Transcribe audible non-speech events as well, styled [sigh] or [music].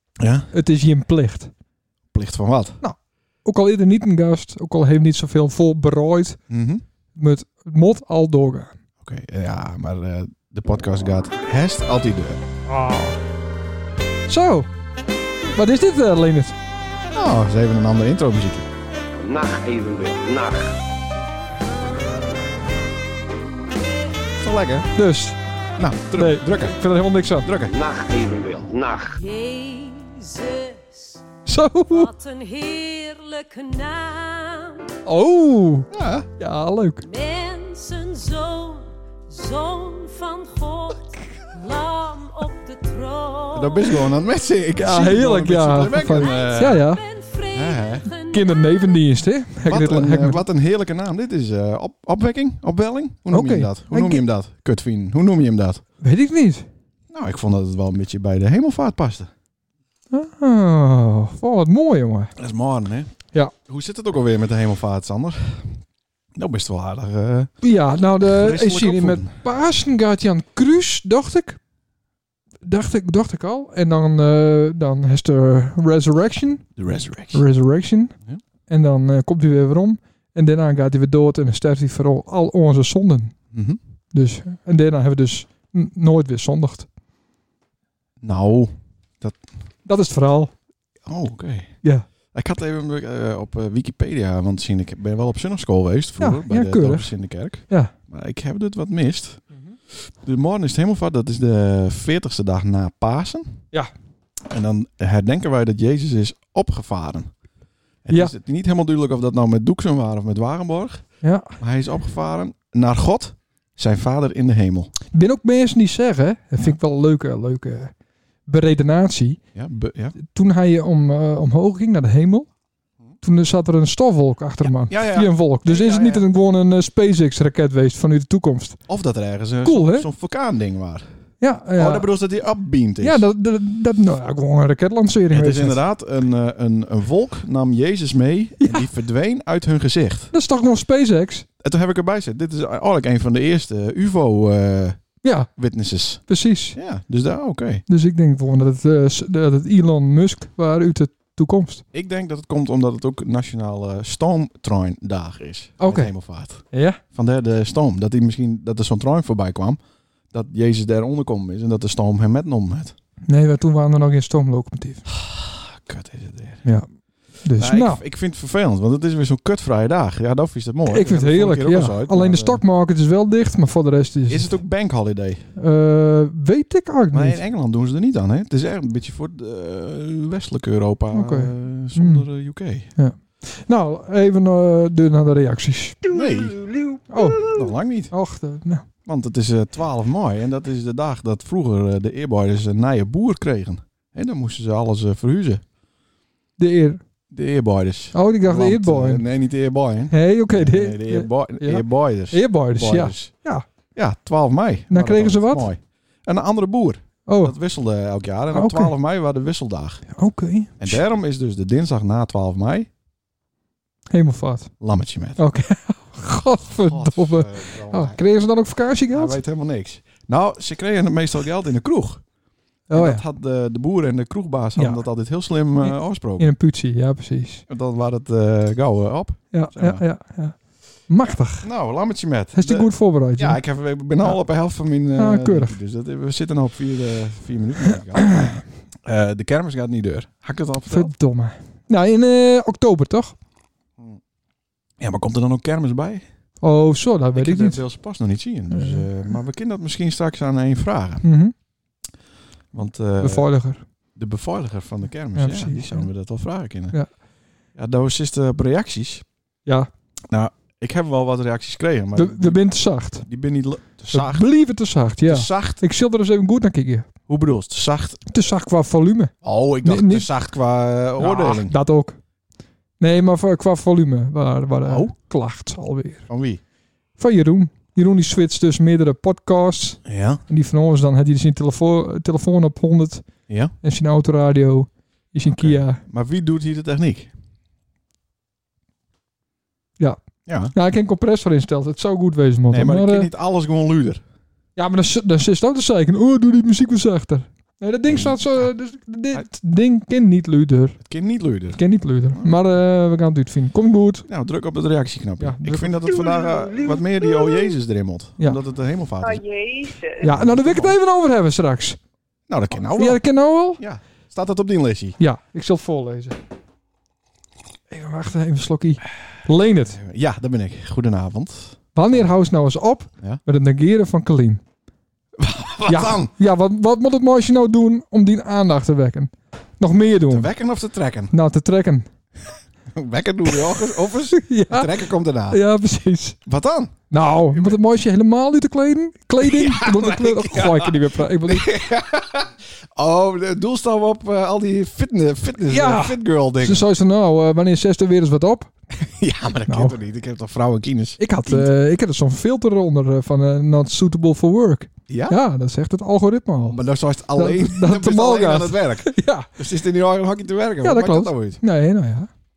Ja? het is je plicht. Plicht van wat? Ook al is er niet een gast, ook al heeft niet zoveel vol berooid, Mhm. met het mot al doorgaan. Oké, ja, maar eh, de podcast gaat hest altijd deur. Zo, wat is dit eh Leonard? Oh, ze hebben een andere intro muziekje. Nacht evenbeeld, nacht. Is toch lekker? Dus, Nou, druk, Nee. drukken, ik vind er helemaal niks aan. drukken. Nacht evenbeeld, nacht. Jezus, Zo, [laughs] wat een heerlijke naam. oh, Ja, ja leuk. Mensenzoon, zoon van God, lam op de troon. dat is gewoon aan het matchen. Ik zie Ja, het gewoon heerlijk, ja. een beetje Van- te werken. Eh, ja, ja. Ben hè. vrede Kindernevendienst, hè? Hek Wat dit- een, hek eh, met- wat een heerlijke naam. Dit is eh, op, opwekking, opwelling. Hoe noem Oké. je hem dat? Hoe Ik- noem je hem dat? Kutvien, hoe noem je hem dat? Weet ik niet. Nou, ik vond dat het wel een beetje bij de hemelvaart paste. Oh, wat mooi, jongen. Dat is morgen, hè? Ja. Hoe zit het ook alweer met de hemelvaart, Sander? Nou, best wel aardig. eh, Ja, nou, de, Christelijk ik zie die met opvoeden. Pasen gaat Jan Kruis, dacht ik. Dacht ik, dacht ik al. En dan, eh, dan is de Resurrection. de resurrection. Resurrection. Ja. En dan eh, komt hij weer weer om. En daarna gaat hij weer dood en dan sterft hij voor al- al onze zonden. Mhm. Dus, en daarna hebben we dus n- nooit weer zondigd. Nou, Dat is het verhaal. oh, oké. Ja. Ik had even eh, op eh, Wikipedia, want zien, ik ben wel op zondagschool geweest vroeger, Ja, bij ja, de keurig. Dorpers in de kerk. Ja. Maar ik heb dit wat mist. De morgen is het hemelvaart, dat is de 40ste dag na Pasen. Ja. En dan herdenken wij dat Jezus is opgevaren. Het Ja. is het niet helemaal duidelijk of dat nou met Doeksum waren of met Wagenborg. Ja. Maar hij is opgevaren naar God, zijn vader in de hemel. Ik ben ook mensen die zeggen, dat vind ik wel een leuke, leuke beredenatie. Ja, be- ja. Toen hij om, eh, omhoog ging naar de hemel, toen zat er een stofwolk achter hem aan. Mhm. Ja, ja, ja. Via een wolk. Dus Ja, is het ja, niet ja. een, gewoon een eh, SpaceX-raket geweest vanuit de toekomst? Of dat er ergens een- Cool, hè? zo'n vulkaanding was. Ja, ja. Oh, dat bedoelt dat hij upbeamed is. ja dat, dat, dat- nou, ja, gewoon een het raketlancering is geweest. inderdaad een, eh, een, een wolk nam Jezus mee en die verdween uit hun gezicht. Dat is toch nog SpaceX? En toen heb ik erbij gezet, dit is eigenlijk een van de eerste UFO-witnesses. Ja, precies. Ja, eh, dus daar, oké. Dus ik denk gewoon dat het, eh, s- dat het Elon Musk waren uit de toekomst. Ik denk dat het komt omdat het ook Nationale Stoomtreindag is. Oké. Met Hemelvaart. Ja? Vandaar de stoom. Dat, hij misschien, dat er zo'n trein voorbij kwam. Dat Jezus daaronder kom is en dat de stoom hem metnomen had. Nee, maar toen waren er nog geen stoomlocomotieven. Ah, kut is het weer. Dus Nou, nou, Ik, ik vind het vervelend, want het is weer zo'n kutvrije dag. Ja, dat is het mooi. ik, vind het heerlijk. Ja. Alleen de stok. stockmarket is wel dicht, maar voor de rest is... eh, Is het ook bankholiday? eh, weet ik eigenlijk Maar in niet. Engeland doen ze er niet aan, hè? Het is echt een beetje voor de, eh, westelijke Europa Oké. Hmm. eh, zonder eh, UK. Nou, even eh, door naar de reacties. Nee, Oh, nog lang niet. och, eh, nou. Want het is eh, 12 mei en dat is de dag dat vroeger eh, de eerboerders een nije boer kregen. En dan moesten ze alles eh, verhuizen. De eer. De eerboerders. Oh, ik dacht de Want, eerboy. eh, nee, niet de eerboyen. Hé, [laughs] oké. de Nee, de eer- eerbo- ja. eerboerders. Eerboyders, ja. Boyders. Ja. Ja, 12 mei. Dan kregen ze wat? Mooi. En een andere boer. Oh, Ah, Dat wisselde elk jaar. En op Oké. 12 mei was de wisseldag. oké. En daarom is dus de dinsdag na 12 mei Hemelvaart. lammetje met. Oké. [laughs] Godverdomme. Oh, kregen ze dan ook Hij vakantiegeld? weet helemaal niks. Nou, ze kregen het meestal geld in de kroeg. En Oh dat ja, had de, de boer en de kroegbaas hadden Ja. dat altijd heel slim eh Ja. afgesproken. in een putsie. Ja, precies. En Dan was het eh gauw eh, op. Ja, Zeg ja, maar. ja, ja. Machtig. Nou, lammetje met. Is die De- goed voorbereid? Ja, jongen? ik, heb, ik ben al Ja. op de helft van mijn... eh, Ah, keurig. Dus dat, we zitten al op vier, eh, vier minuten. [clears throat] Eh, de kermis gaat niet deur. Hak ik dat al verteld? Verdomme. Nou, in eh, oktober toch? Ja, maar komt er dan ook kermis bij? Oh, zo, dat weet ik, heb het niet. deels pas nog niet zien. Dus, eh, maar we kunnen dat misschien straks aan één vragen. Mhm. Want eh, Beveiliger. de beveiliger van de kermis, Ja, ja, precies, die zouden ja. we dat wel vragen kunnen. Ja. Ja, daar is het eh, op reacties. Ja, Ik heb wel wat reacties gekregen, maar we, we zijn te zacht. die ben niet... le- Te We zacht. blieven te zacht, ja. Te zacht. Ik zal er eens even goed naar kijken. Hoe bedoel je? Te zacht. Te zacht qua volume. Oh, ik dacht Nee, te niet- zacht qua eh, Ah, oordeling. dat ook. Nee, maar voor- qua volume. Waar, waar de Oh. klacht alweer. Van wie? Van Jeroen. Jeroen die switcht tussen meerdere podcasts. Ja. En die van ons, dan had hij zijn telefo telefoon op 100. Ja. En zijn autoradio. Is in Oké. Kia. Maar wie doet hier de techniek? Ja. Ja. Nou, ik heb een compressor insteld. Het zou goed wezen, man. Nee, maar ik Maar, kan eh, niet alles gewoon luider. Ja, maar dan, zit- dan zit het ook te zeiken. Oh, doe die muziek wat zachter. Nee, dat ding staat zo... Dus, dit ding kan niet luider. Het kind niet luider. Kan niet luider. Maar eh, we gaan het uitvinden. Kom goed. Nou, druk op het reactieknopje. Ja, ik druk vind dat het vandaag eh, wat meer die oh Jezus erin moet. Ja. Omdat het de hemelvaart is. Oh jezus. Ja, nou, daar wil ik het even over hebben straks. Nou, dat kan nou Ja, wel. dat ken nou wel. Ja. Staat dat op die lesje? Ja, ik zal het voorlezen. Even wachten, even een slokkie. Leen het. Ja, dat ben ik. Goedenavond. Wanneer hou ze nou eens op Ja. met het negeren van Kalien? Wat ja, dan? Ja, wat, wat moet het meisje nou doen om die aandacht te wekken? Nog meer Te doen? wekken of te [laughs] trekken? nou, te [laughs] trekken. wekken doen we joh, of eens. ja, Trekken komt daarna. ja, precies. Wat dan? Nou, moet het meisje helemaal niet te kleden? Kleding? Ik wil de kleur- ik- [laughs] ja. Goh, ik kan niet meer praten. Ik wil niet- Oh, de doelstel op eh, al die fitness, fitness Ja. eh, fit girl dingen. Ze zei ze nou, eh, wanneer zes er weer eens wat op? [laughs] ja, maar dat Nou. kan toch niet? Ik heb toch vrouwen kines? Ik had, eh, ik had er zo'n filter onder eh, van eh, not suitable for work. Ja? Ja, dat zegt het algoritme al. Maar dan zou het alleen, Dat- [laughs] dan dat te is het mal alleen aan gaat. het werk. [laughs] Ja, Dus het is er niet aan een hakje te werken. ja Wat dat maakt klopt. nou uit? nee, nou ja.